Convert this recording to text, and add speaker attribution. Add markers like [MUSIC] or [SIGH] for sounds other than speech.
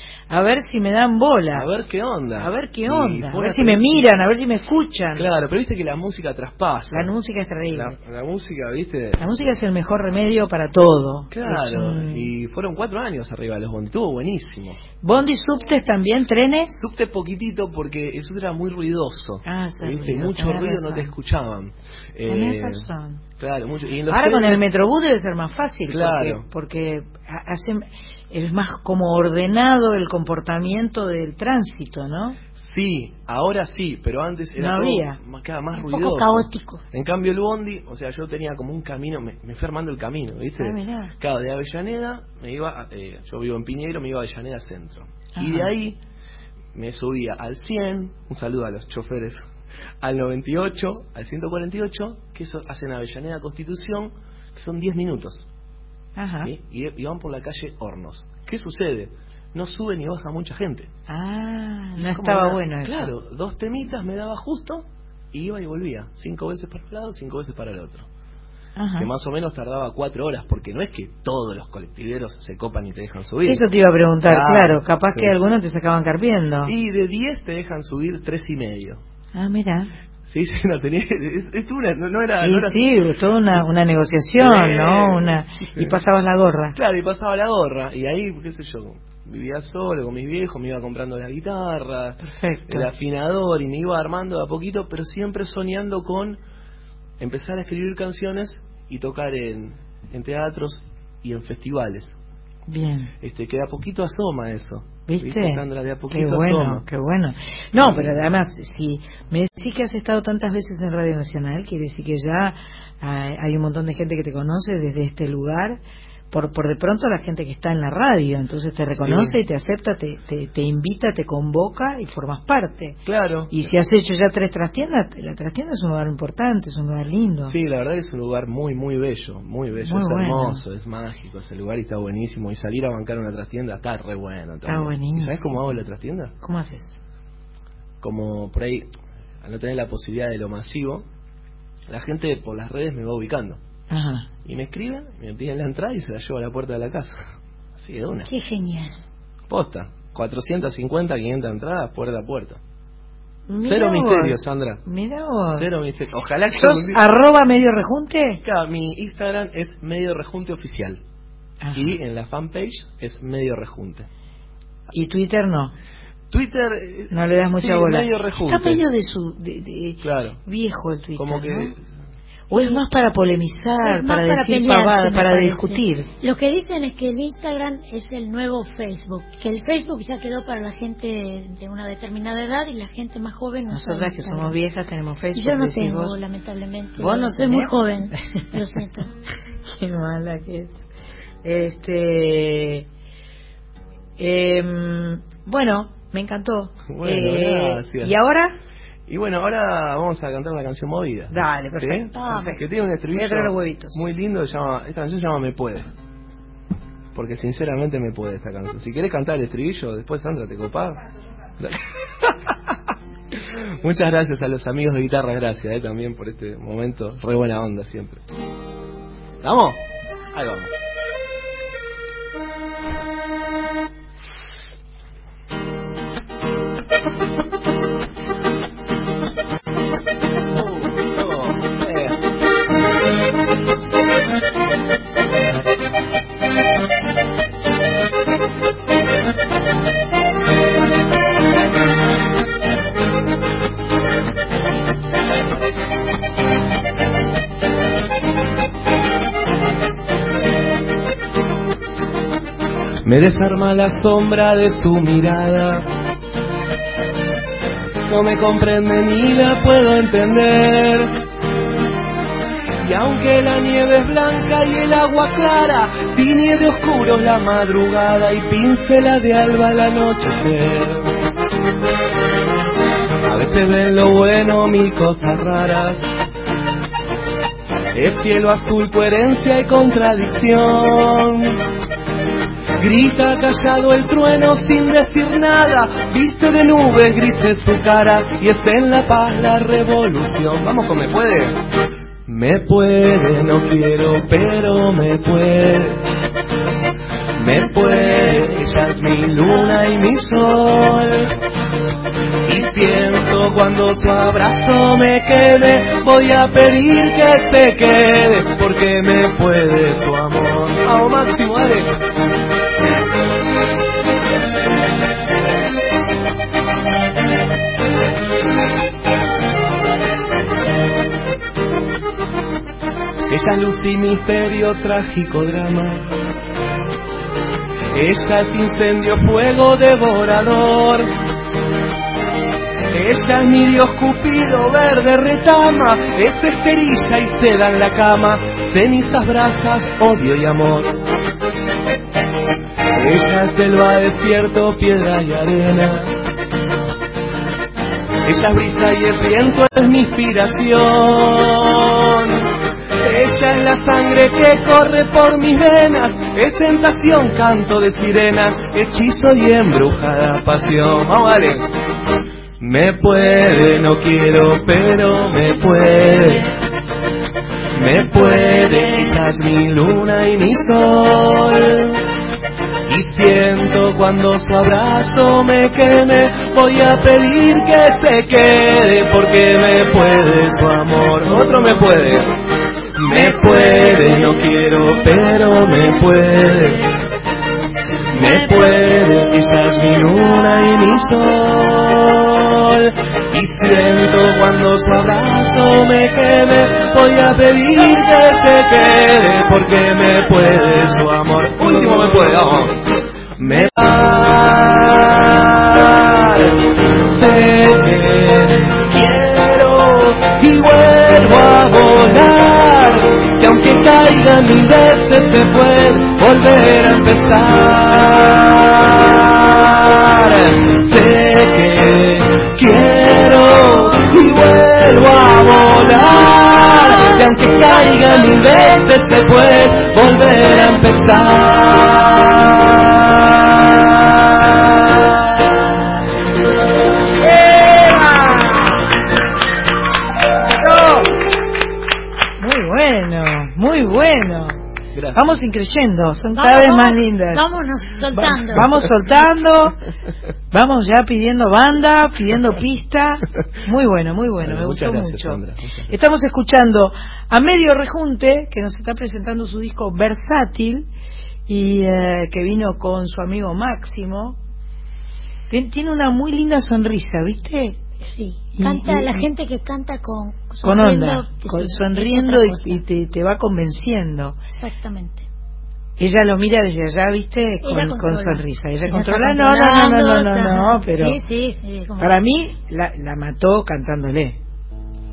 Speaker 1: a ver si me dan bola.
Speaker 2: A ver qué onda.
Speaker 1: A ver qué onda. A ver si me miran, a ver si me escuchan.
Speaker 2: Claro, pero viste que la música traspasa.
Speaker 1: La música es terrible.
Speaker 2: La, la música, viste...
Speaker 1: La música es el mejor remedio para todo.
Speaker 2: Claro,
Speaker 1: un-
Speaker 2: y fueron cuatro años arriba de los bondi, estuvo buenísimo.
Speaker 1: Bondi, subtes también, trenes.
Speaker 2: Subte poquitito porque eso era muy ruidoso.
Speaker 1: Ah, sí,
Speaker 2: ¿viste?
Speaker 1: ruido,
Speaker 2: Mucho ruido
Speaker 1: razón.
Speaker 2: no te escuchaban.
Speaker 1: Tenés
Speaker 2: Eh,
Speaker 1: razón.
Speaker 2: Claro, mucho. Y en los
Speaker 1: Ahora con
Speaker 2: trenes-
Speaker 1: el Metrobús debe ser más fácil,
Speaker 2: Claro.
Speaker 1: porque, porque ha- hacen, es más como ordenado el comportamiento del tránsito, ¿no?
Speaker 2: Sí, ahora sí, pero antes era
Speaker 1: No
Speaker 2: todo
Speaker 1: había.
Speaker 2: más, cada más
Speaker 3: Un
Speaker 2: ruidoso.
Speaker 3: poco caótico.
Speaker 2: En cambio el bondi, o sea, yo tenía como un camino, me, me fui armando el camino, ¿viste?
Speaker 1: Ah.
Speaker 2: Claro, de Avellaneda me iba, eh, yo vivo en Piñero, me iba a Avellaneda Centro.
Speaker 1: Ajá.
Speaker 2: Y de ahí me subía al 100, un saludo a los choferes, al 98, al 148, que eso hacen Avellaneda Constitución, que son 10 minutos.
Speaker 1: Ajá.
Speaker 2: ¿sí? Y, y van por la calle Hornos. ¿Qué sucede? No sube ni baja mucha gente.
Speaker 1: Ah, no estaba bueno eso.
Speaker 2: Claro, dos temitas me daba justo y iba y volvía. Cinco veces para un lado, cinco veces para el otro.
Speaker 1: Ajá.
Speaker 2: Que más o menos tardaba cuatro horas, porque no es que todos los colectiveros se copan y te dejan subir.
Speaker 1: Eso te iba a preguntar,
Speaker 2: Claro,
Speaker 1: claro, capaz
Speaker 2: sí.
Speaker 1: que algunos te sacaban carpiendo.
Speaker 2: Y de 10 te dejan subir tres y medio.
Speaker 1: Ah, mira.
Speaker 2: Sí, sí, no tenía. Es, es una, no, no era.
Speaker 1: Sí,
Speaker 2: no era-
Speaker 1: sí, toda una, una negociación. ¿no? Una, y pasabas la gorra.
Speaker 2: Claro, y pasaba la gorra. Y ahí, qué sé yo, vivía solo con mis viejos, me iba comprando la guitarra,
Speaker 1: Perfecto.
Speaker 2: el afinador, y me iba armando de a poquito, pero siempre soñando con empezar a escribir canciones y tocar en, en teatros y en festivales.
Speaker 1: Bien.
Speaker 2: Este, que de a poquito asoma eso.
Speaker 1: ¿Viste?
Speaker 2: Sandra? De a
Speaker 1: Qué bueno,
Speaker 2: asoma.
Speaker 1: qué bueno. No, pero además, si me decís que has estado tantas veces en Radio Nacional, quiere decir que ya hay, hay un montón de gente que te conoce desde este lugar. Por, por de pronto la gente que está en la radio, entonces te reconoce
Speaker 2: Sí.
Speaker 1: y te acepta, te, te, te invita, te convoca y formas parte.
Speaker 2: Claro.
Speaker 1: Y si has hecho ya tres trastiendas, la trastienda es un lugar importante, es un lugar lindo.
Speaker 2: Sí, la verdad que es un lugar muy, muy bello, muy bello,
Speaker 1: Muy
Speaker 2: es
Speaker 1: bueno.
Speaker 2: hermoso, es mágico ese lugar y está buenísimo. Y salir a bancar una trastienda está re bueno.
Speaker 1: Está buenísimo.
Speaker 2: ¿Y ¿Sabes cómo hago la trastienda?
Speaker 1: ¿Cómo haces?
Speaker 2: Como por ahí, al no tener la posibilidad de lo masivo, la gente por las redes me va ubicando.
Speaker 1: Ajá.
Speaker 2: Y me escriben, me piden la entrada y se la llevo a la puerta de la casa. Así de una.
Speaker 3: Qué genial.
Speaker 2: Posta. 450, 500 entradas, puerta a puerta.
Speaker 1: Mirá
Speaker 2: Cero
Speaker 1: vos.
Speaker 2: misterio, Sandra.
Speaker 1: Mirá vos.
Speaker 2: Cero misterio. Ojalá que
Speaker 1: ¿Sos arroba medio rejunte?
Speaker 2: Claro, mi Instagram es medio rejunte oficial. Y en la fanpage es medio rejunte.
Speaker 1: Y Twitter no.
Speaker 2: Twitter.
Speaker 1: No le das mucha
Speaker 2: sí,
Speaker 1: bola.
Speaker 2: medio rejunte.
Speaker 1: Está medio de su. De, de-
Speaker 2: Claro.
Speaker 1: viejo el Twitter.
Speaker 2: Como que.
Speaker 1: ¿no? O es más para polemizar,
Speaker 3: más
Speaker 1: para,
Speaker 3: para
Speaker 1: decir
Speaker 3: pelearse,
Speaker 1: pavadas,
Speaker 3: me
Speaker 1: para
Speaker 3: parece.
Speaker 1: discutir.
Speaker 3: Lo que dicen es que el Instagram es el nuevo Facebook, que el Facebook ya quedó para la gente de una determinada edad y la gente más joven no
Speaker 1: Nosotras que
Speaker 3: Instagram.
Speaker 1: somos viejas tenemos Facebook.
Speaker 3: Yo no tengo,
Speaker 1: vos.
Speaker 3: lamentablemente.
Speaker 1: ¿Vos no
Speaker 3: Soy muy joven, [LAUGHS] lo siento. [LAUGHS]
Speaker 1: Qué mala que es. Este. em, bueno, me encantó.
Speaker 2: Bueno,
Speaker 1: Eh,
Speaker 2: gracias.
Speaker 1: ¿Y ahora?
Speaker 2: Y bueno, ahora vamos a cantar una canción movida.
Speaker 1: Dale,
Speaker 2: ¿Sí?
Speaker 1: perfecto. perfecto.
Speaker 2: Que tiene un estribillo muy lindo. se Llama, esta canción se llama Me Puede. Porque sinceramente me puede esta canción. Si querés cantar el estribillo, después Sandra te copás. [LAUGHS] Muchas gracias a los amigos de Guitarra Gracia, eh, también por este momento. Re buena onda siempre. ¿Vamos? Ahí vamos. [LAUGHS] Me desarma la sombra de tu mirada. No me comprende ni la puedo entender. Y aunque la nieve es blanca y el agua clara, tiñe de oscuro la madrugada y pincela de alba el anochecer. A veces ven lo bueno mil cosas raras. Es cielo azul, coherencia y contradicción. Grita callado el trueno sin decir nada, viste de nubes grises su cara y está en la paz la revolución. Vamos con me puede. Me puede, no quiero, pero me puede. Me puede, ella es mi luna y mi sol. Y siento cuando su abrazo me quede, voy a pedir que se quede, porque me puede su amor. Vamos máximo, dale. Ella es luz y misterio, trágico drama. Ella es incendio, fuego devorador. Ella es mi Dios cupido, verde retama. Es esterilla y seda en la cama. Cenizas, brasas, odio y amor. Ella es selva, desierto, piedra y arena. Ella es brisa y el viento, es mi inspiración. Sangre que corre por mis venas, es tentación, canto de sirena, hechizo y embrujada pasión. Vamos, dale. Me puede, no quiero, pero me puede. Me puede, es mi luna y mi sol. Y siento cuando su abrazo me queme, voy a pedir que se quede, porque me puede su amor. Otro me puede. Me puede, no quiero, pero me puede. Me puede, es mi luna y mi sol. Y siento cuando su abrazo me quede, voy a pedir que se quede, porque me puede su amor. Último me puede, vamos. Me sé que aunque caiga mil veces se puede volver a empezar. Sé que quiero y vuelvo a volar, que aunque caiga mil veces se puede volver a
Speaker 1: Muy Vamos increyendo, son
Speaker 3: Vamos,
Speaker 1: cada vez más lindas.
Speaker 3: Vámonos soltando.
Speaker 1: Va- vamos soltando, [LAUGHS] vamos ya pidiendo banda, pidiendo pista. Muy bueno, muy bueno, me
Speaker 2: Muchas
Speaker 1: gustó
Speaker 2: gracias,
Speaker 1: mucho.
Speaker 2: Sandra.
Speaker 1: Estamos escuchando a Medio Rejunte, que nos está presentando su disco Versátil, y eh, que vino con su amigo Máximo. Tien- Tiene una muy linda sonrisa, ¿viste?
Speaker 3: Sí, canta
Speaker 1: y-
Speaker 3: la gente que canta con
Speaker 1: Con onda, con- sonriendo y, y te, te va convenciendo.
Speaker 3: Exactamente.
Speaker 1: Ella lo mira desde allá, ¿viste? Con, con sonrisa. Ella,
Speaker 3: Ella
Speaker 1: controla. No, no, no, no, no, no, no, pero
Speaker 3: Sí, sí, sí. como-
Speaker 1: para mí la, la mató cantándole.